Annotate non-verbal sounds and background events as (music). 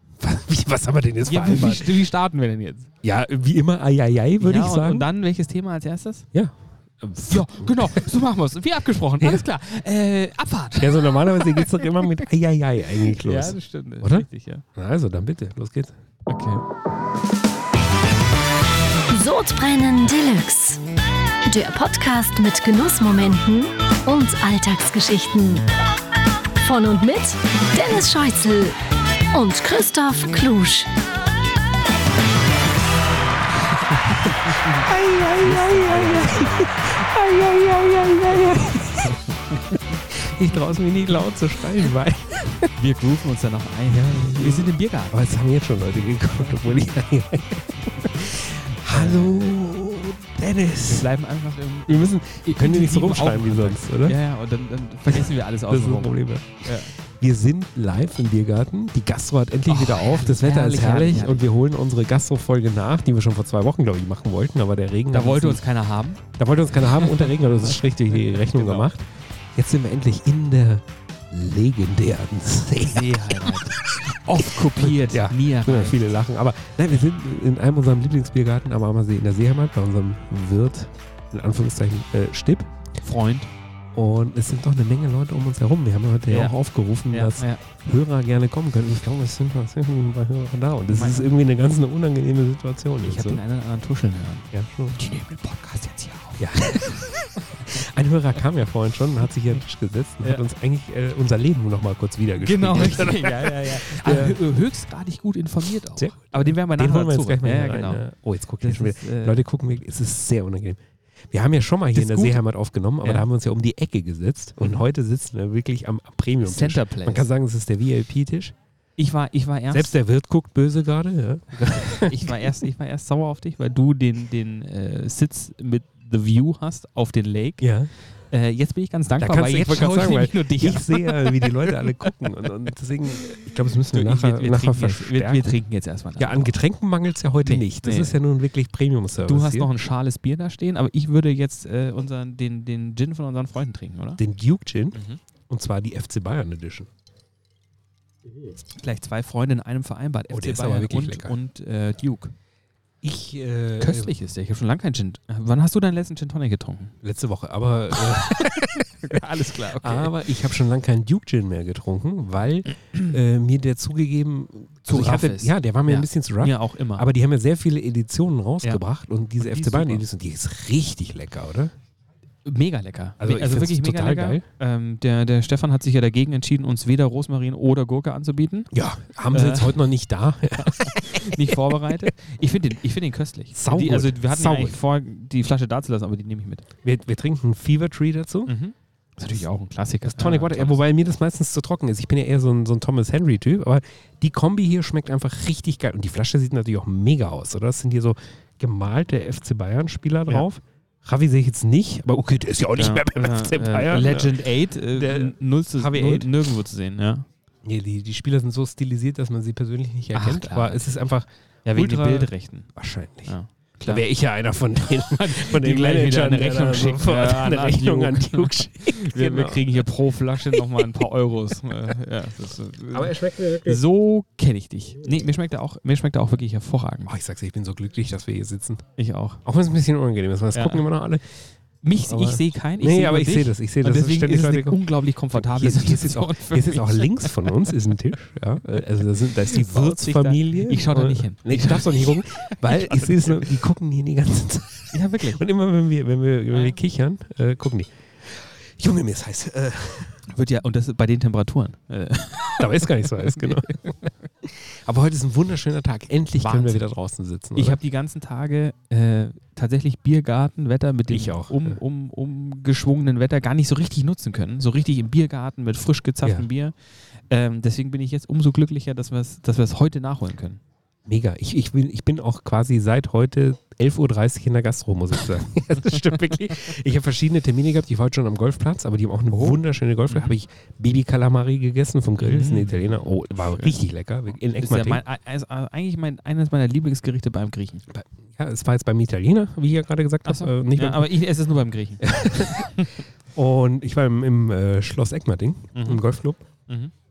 (laughs) Was, wie, was haben wir denn jetzt Ja, wie, vereinbart? wie, wie starten wir denn jetzt? Ja, wie immer, ai, ai, ai, würde ja, ich und, sagen. Und dann welches Thema als erstes? ja. Ja, genau, so machen wir es. Wie abgesprochen, alles klar. Äh, Abfahrt. ja, so normalerweise geht es doch immer mit ai, ai, ai eigentlich los. stimmt. Das Oder? Richtig, ja. Na also, dann bitte, los geht's. Okay. Sodbrennen Deluxe. Der Podcast mit Genussmomenten und Alltagsgeschichten. Von und mit Dennis Scheuzel und Christoph Klusch. Ich traue es mir nicht laut zu schreien, weil. (laughs) Wir grooven uns dann noch ein. Wir sind im Biergarten. Aber es haben jetzt schon Leute geguckt, obwohl ich. ai, (laughs) ai. Hallo, Wir Dennis. bleiben einfach im. Wir müssen. Können wir nicht so intensiven rumschreien wie Augenkontakt. sonst, oder? Ja, ja, und dann, dann vergessen wir alles Das ist das außenrum. Problem. ja. Ja. Wir sind live im Biergarten. Die Gastro hat endlich Oh, wieder auf. Das herrlich, Wetter ist herrlich, herrlich, herrlich. und wir holen unsere Gastro-Folge nach, die wir schon vor zwei Wochen, glaube ich, machen wollten. Aber der Regen Da hat wollte uns uns keiner haben. Da wollte uns keiner haben, unter Regen hat uns schlecht durch die Rechnung Genau. gemacht. Jetzt sind wir endlich in der legendären See. Seeheim. (laughs) Oft kopiert. Ja. Mir. Können ja viele lachen, aber nein, wir sind in einem unserem Lieblingsbiergarten am Ammersee in der Seeheimat bei unserem Wirt, in Anführungszeichen äh, Stipp. Freund. Und es sind doch eine Menge Leute um uns herum. Wir haben ja heute ja Ja. auch aufgerufen, Ja, dass ja. Hörer gerne kommen können. Ich glaube, es sind was bei Hörer da. Und das Mein- ist irgendwie eine ganz eine unangenehme Situation. Ich jetzt, habe so. den einen oder anderen tuscheln hören. ja, schon. Die nehmen den Podcast jetzt hier auf. Ja. Ein Hörer kam ja vorhin schon und hat sich hier an den Tisch gesetzt und Ja. hat uns eigentlich äh, unser Leben nochmal kurz wiedergespiegelt. Genau, Den richtig. (laughs) ja, ja, ja. Aber hö- höchstgradig gut informiert auch. Sehr gut. Aber den werden wir nachher holen wir jetzt dazu. gleich mal ja, hier ja, rein. genau. ja. Oh, jetzt guckt Das ihr schon wieder. ist, äh, Leute gucken wirklich, es ist sehr unangenehm. Wir haben ja schon mal hier Das in der Gute- Seeheimat aufgenommen, aber Ja. da haben wir uns ja Mhm. um die Ecke gesetzt und heute sitzen wir wirklich am premium -Tisch. Center Place. Man kann sagen, es ist der VIP-Tisch. Ich war, ich war erst, Selbst der Wirt guckt böse gerade. Ja. (laughs) ich war erst, ich war erst sauer auf dich, weil du den, den äh, Sitz mit The View hast auf den Lake. ja. Äh, jetzt bin ich ganz dankbar, kannst weil du- ich jetzt wollte gerade schaue ich sagen, nämlich nur dich Ich an. sehe ja, wie die Leute (laughs) alle gucken und, und deswegen, ich glaube, das müssen Du, wir ich- nachher, wir, nachher trinken jetzt, wir, wir verstärken. trinken jetzt erstmal. Ja, an Getränken mangelt es ja heute Nee, nicht. Das nee. ist ja nun wirklich Premium-Service. Du hast hier. noch ein schales Bier da stehen, aber ich würde jetzt äh, unseren, den, den Gin von unseren Freunden trinken, oder? den Duke Gin und zwar die FC Bayern Edition. Gleich zwei Freunde in einem vereinbart. Oh, FC der ist aber Bayern wirklich und, lecker. und äh, Duke. Ich äh, Köstlich ist der. Ich habe schon lange keinen Gin. äh, Wann hast du deinen letzten Gin Tonic getrunken? letzte Woche, aber äh, Alles klar, Aber ich habe schon lange keinen Duke Gin mehr getrunken, weil äh, mir der zugegeben also Zu ich rough hatte, ist. Ja, der war mir Ja. ein bisschen zu rough. Mir auch immer. Aber die haben ja sehr viele Editionen rausgebracht und diese Und die FC Bayern ist Edition, die ist richtig lecker, oder? mega lecker. Also Me- ich also find's wirklich mega total lecker. geil. Ähm, der, der Stefan hat sich ja dagegen entschieden, uns weder Rosmarin oder Gurke anzubieten. Ja, haben sie Äh. jetzt heute noch nicht da. Nicht (laughs) vorbereitet. Ich finde den, ich find den köstlich. Saugut. Die, also wir hatten ja Saugut. eigentlich vor, die Flasche da zu lassen, aber die nehme ich mit. (laughs) Wir, wir trinken Fever Tree dazu. Das ist natürlich auch ein Klassiker. Das Tonic Water, ja, wobei mir das meistens zu trocken ist. Ich bin ja eher so ein, so ein Thomas Henry-Typ, aber die Kombi hier schmeckt einfach richtig geil. Und die Flasche sieht natürlich auch mega aus, oder? Es sind hier so gemalte FC Bayern-Spieler drauf. Ravi sehe ich jetzt nicht, aber okay, der ist ja auch nicht Ja, mehr beim ja, FC Äh, Bayern. ne? Legend 8, äh, Der null zu, HW8. null, nirgendwo zu sehen. Ja, Nee, die, die Spieler sind so stilisiert, dass man sie persönlich nicht Ach, erkennt. klar. aber es ist einfach ja wegen den Ultra- Bildrechten. wahrscheinlich. Ja. Da wäre ich ja einer von (laughs) den, von Ah, Die den gleich wieder Managern, eine der Rechnung da schickt. sofort Ja, eine an Rechnung Duke. an Duke (laughs) schickt. Wir, wir Genau. kriegen hier pro Flasche nochmal ein (laughs) paar Euros. Äh, ja, das ist, äh, aber er schmeckt mir wirklich. so kenne ich dich. Nee, mir schmeckt er auch, mir schmeckt er auch wirklich hervorragend. Oh, ich sag's, dir, ich bin so glücklich, dass wir hier sitzen. Ich auch. Auch wenn es ein bisschen unangenehm ist, weil es Ja. gucken immer noch alle. Mich, Aber- ich sehe keinen. Ich nee, sehe aber nur ich dich. sehe das. Ich sehe Und das. dass deswegen ständig ist es Leute eine kommen. unglaublich komfortable Hier, hier ist auch, Situation für hier ist auch mich. links von uns ist ein Tisch. Ja? Äh, Also da, sind, da ist die Baut sich da- Wirtsfamilie. Ich schau da Und- nicht hin. Nee, ich darf doch nicht gucken, weil ich sehe es nur, die gucken hier die ganze Zeit. Ja, wirklich. Und immer wenn wir, wenn wir, wenn Ja. wir kichern, äh, gucken die. Junge, mir ist heiß. Äh, Wird ja, und das bei den Temperaturen. Äh, dabei ist gar nicht so heiß, genau. (laughs) Aber heute ist ein wunderschöner Tag. Endlich können wir Wahnsinn. wieder draußen sitzen. Ich oder? habe die ganzen Tage äh, tatsächlich Biergartenwetter mit dem Ich auch, um, ja. um, umgeschwungenen Wetter gar nicht so richtig nutzen können. So richtig im Biergarten mit frisch gezapftem Ja. Bier. Ähm, deswegen bin ich jetzt umso glücklicher, dass wir es dass wir's heute nachholen können. Mega. Ich, ich, bin, ich bin auch quasi seit heute 11.30 Uhr in der Gastro, muss ich (laughs) sagen. das stimmt wirklich. Ich habe verschiedene Termine gehabt. Ich war heute schon am Golfplatz, aber die haben auch eine wunderschöne Golfplatz. Habe ich Baby Calamari gegessen vom Grill. Das ist ein Italiener. Oh, war richtig lecker. In Das ist ja Eckmatik. Ja, mein, also eigentlich mein, eines meiner Lieblingsgerichte beim Griechen. es war jetzt beim Italiener, wie ich ja gerade gesagt Ach so. habe. Äh, nicht ja, beim- aber ich esse es nur beim Griechen. Und ich war im, im äh, Schloss Eckmating, im Golfclub. Mhm.